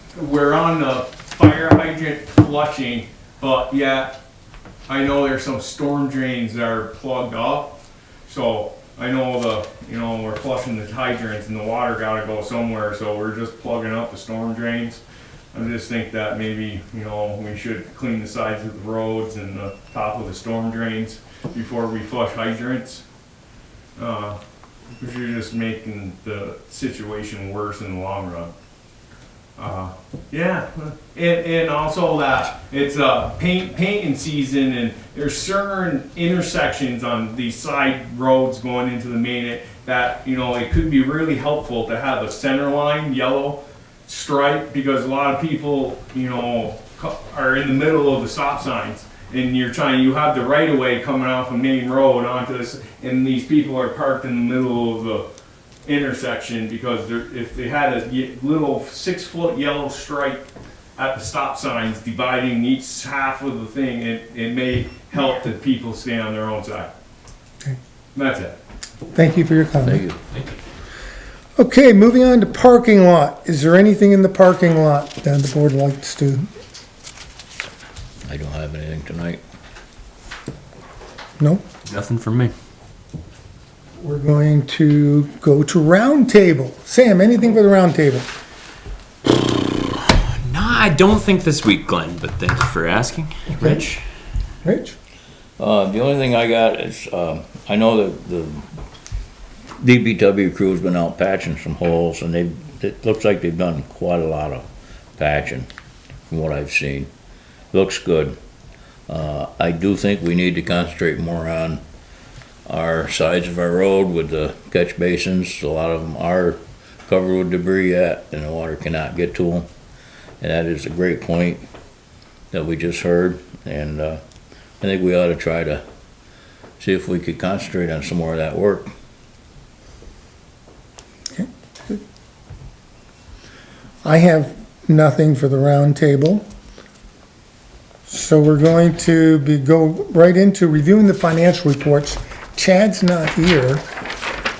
we're on the fire hydrant flushing, but yeah, I know there's some storm drains that are plugged up. So I know the, you know, we're flushing the hydrants and the water gotta go somewhere, so we're just plugging up the storm drains. I just think that maybe, you know, we should clean the sides of the roads and the top of the storm drains before we flush hydrants. Uh, Because you're just making the situation worse in the long run. Uh, yeah, and, and also that it's uh, paint painting season, and there's certain intersections on the side roads going into the main that you know it could be really helpful to have a center line yellow stripe because a lot of people you know co- are in the middle of the stop signs. And you're trying, you have the right of way coming off a main road onto this, and these people are parked in the middle of the intersection because there, if they had a ye- little six foot yellow stripe at the stop signs dividing each half of the thing, it, it may help the people stay on their own side. Okay. That's it. Thank you for your comment. Okay, moving on to parking lot. Is there anything in the parking lot that the board likes to? I don't have anything tonight. No? Nothing from me. We're going to go to roundtable. Sam, anything for the roundtable? No, I don't think this week, Glenn, but thank you for asking. Rich? Rich? Uh, the only thing I got is, um, I know that the DBW crew's been out patching some holes and they, it looks like they've done quite a lot of patching from what I've seen. Looks good. Uh, I do think we need to concentrate more on our sides of our road with the catch basins. A lot of them are covered with debris yet and the water cannot get to them. And that is a great point that we just heard and, uh, I think we ought to try to see if we could concentrate on some more of that work. I have nothing for the roundtable. So we're going to be, go right into reviewing the financial reports. Chad's not here.